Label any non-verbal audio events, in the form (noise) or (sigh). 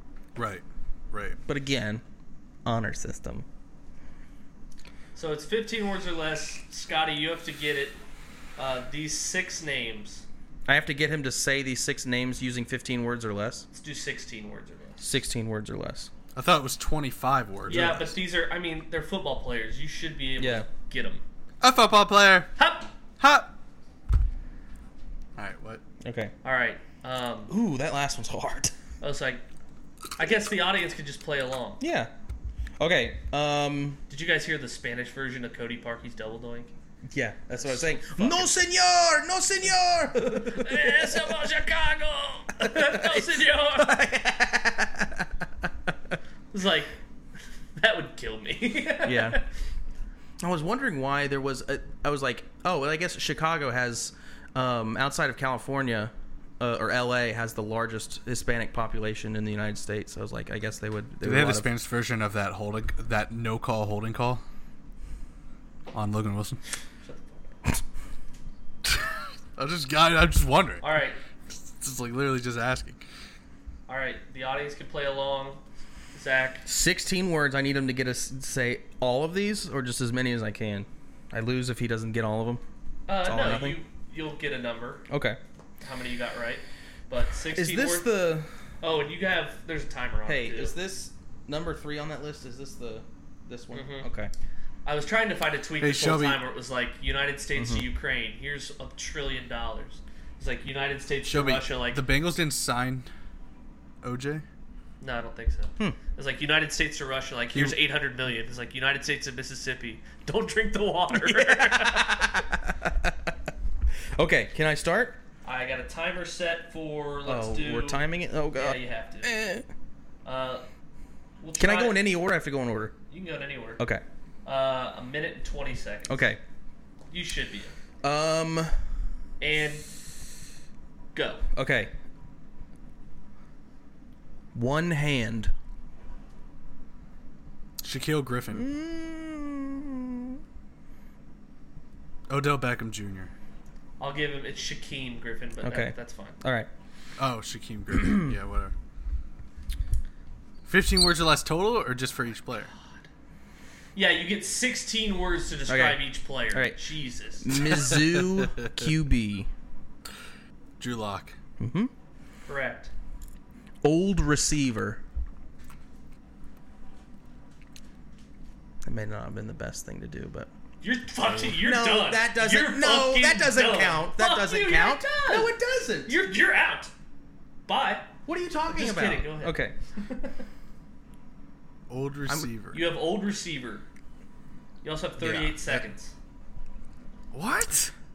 Right. Right. But again, honor system. So it's 15 words or less. Scotty, you have to get it. Uh, these six names. I have to get him to say these six names using 15 words or less. Let's do 16 words or less. 16 words or less. I thought it was 25 words. Yeah, but these are, I mean, they're football players. You should be able Yeah. to get them. a football player. Hup! Hop. All right. What? Okay. All right. Um, Ooh, that last one's hard. (laughs) I was like, I guess the audience could just play along. Yeah. Okay. Um. Did you guys hear the Spanish version of Cody Parkey's double doink? (laughs) Yeah, that's what I was saying. No, senor. No, (laughs) senor. Eso va "Eh, Chicago! (laughs) no, senor! It's like, (laughs) that would kill me. yeah. I was wondering why there was. A, I was like, oh, well, I guess Chicago has, um, outside of California, uh, or L.A. has the largest Hispanic population in the United States. I was like, I guess they would. Do would they have the want to- Spanish version of that holding that no call holding call on Logan Wilson? (laughs) I just got. I'm just wondering. (laughs) All right. It's just like literally just asking. All right. The audience can play along. Zach, 16 words. I need him to get us say all of these or just as many as I can. I lose if he doesn't get all of them. uh, all or no, nothing? you, you'll get a number. Okay. How many you got right? But 16 Is this words- the Oh, and you have there's a timer on. it, Hey, too. is this number 3 on that list? Is this the this one? Mhm. Okay. (laughs) I was trying to find a tweet Hey, this whole Shelby. Mm-hmm. time where it was like United States to Ukraine. Here's a trillion dollars. It's like United States Show to me. Russia. Like the Bengals didn't sign OJ. no, I don't think so. Hmm. It's like United States to Russia. Like here's 800 million. It's like United States to Mississippi. (laughs) Don't drink the water. (laughs) Okay, can I start? (laughs) I got a timer set for. Let's Oh, do. we're timing it. Oh Yeah, god. you have to. Eh. Uh, we'll Can I try- go in any order? I have to go in order. You can go in anywhere. Okay. Uh, a minute and 20 seconds. Okay. You should be. Um And go. okay. One hand. Shaquille Griffin. Mm. Odell Beckham Jr. I'll give him. It's Shaquem Griffin, but Okay. that, that's fine. All right. Oh, Shaquem (clears throat) Griffin. yeah, whatever. 15 words or less total, or just for each player? Yeah, you get 16 words to describe Okay. each player. All right. Mm. Jesus. Mizzou (laughs) QB. Drew Lock. Correct. Old receiver. That may not have been the best thing to do, but You're fucking. You're no, done. that doesn't. You're no, fucking that doesn't done. count. That Fuck doesn't you, you're count. done. No, it doesn't. You're you're out. Bye. what are you talking Just about? kidding, go ahead. Okay, Old receiver. You have old receiver. You also have 38 Yeah. seconds. what?